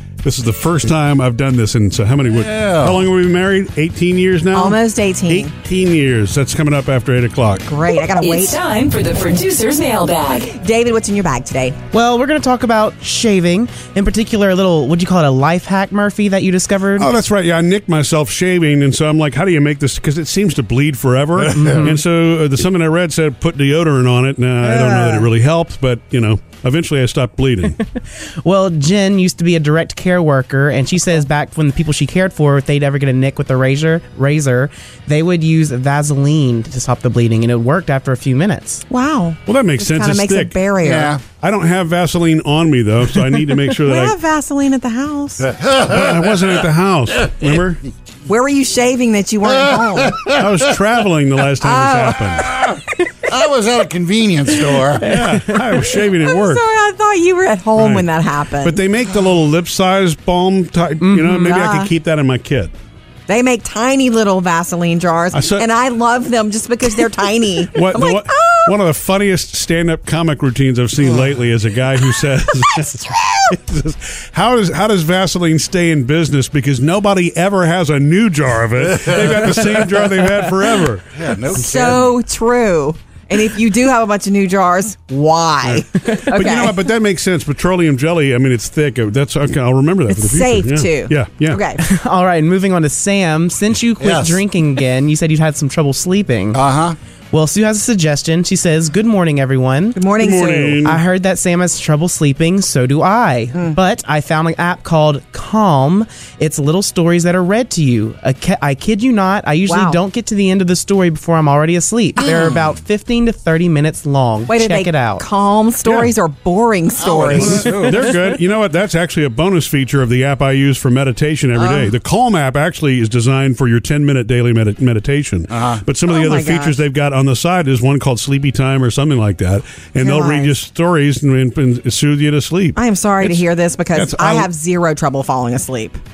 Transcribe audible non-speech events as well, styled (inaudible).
this is the first time I've done this. And so, how many? Would, Yeah. how long have we been married? Eighteen years now. Almost 18. Eighteen years. That's coming up after eight o'clock. Great. I got to wait. It's time for the producer's mailbag. David, what's in your bag today? Well, we're going to talk about shaving, in particular, a little, what do you call it, a life hack, Murphy, that you discovered? Oh, that's right. Yeah, I nicked myself shaving, and so I'm like, how do you make this? Because it seems to bleed forever. And so uh, the something I read said put deodorant on it. Now I don't know that it really helped, but you know, eventually I stopped bleeding. Well, Jen used to be a direct care worker, and she says back when the people she cared for, if they'd ever get a nick with a razor, razor, they would use Vaseline to stop the bleeding, and it worked after a few minutes. (laughs) Wow. Well, that makes This sense. kinda It's makes a thick. barrier. Yeah. I don't have Vaseline on me though, so I need to make sure We that have Vaseline at the house. I, I wasn't at the (laughs) house. Remember, Where were you shaving that you weren't home? I was traveling the last time Oh. this happened. I was at a (laughs) convenience store. Yeah, I was shaving at (laughs) work. Sorry, I thought you were at home Right. when that happened. But they make the little lip size balm type. you know, maybe I Mm-hmm. Yeah. could keep that in my kit. They make tiny little Vaseline jars, I saw- and I love them just because they're tiny. What, I'm the, like, what- oh, One of the funniest stand-up comic routines I've seen lately is a guy (laughs) who says, (laughs) "How does how does Vaseline stay in business? Because nobody ever has a new jar of it. They've got the same jar they've had forever." Yeah, no so true. And if you do have a bunch of new jars, why? (laughs) okay. But you know what? But that makes sense. Petroleum jelly. I mean, it's thick. That's okay. I'll remember that it's for the future. yeah. safe too. Yeah, yeah. Okay. All right, and moving on to Sam, since you quit Yes. drinking again, you said you'd had some trouble sleeping. Uh huh. Well, Sue has a suggestion. She says, Good morning, everyone. Good morning, Good Sue. morning. I heard that Sam has trouble sleeping, so do I. Hmm. But I found an app called Calm. It's little stories that are read to you. I, ki- I kid you not, I usually Wow. don't get to the end of the story before I'm already (gasps) asleep. They're about 15 to 30 minutes long. Wait, are Check they it out. calm stories or Oh, boring stories? They're good. You know what? That's actually a bonus feature of the app I use for meditation Oh. every day. The Calm app actually is designed for your 10 minute daily medi- meditation. But some of the Oh other my features gosh. they've got on the side is one called Sleepy Time or something like that. And they'll read Nice. you stories and, and soothe you to sleep. I am sorry to It's- hear this because that's- I I- have zero trouble falling asleep.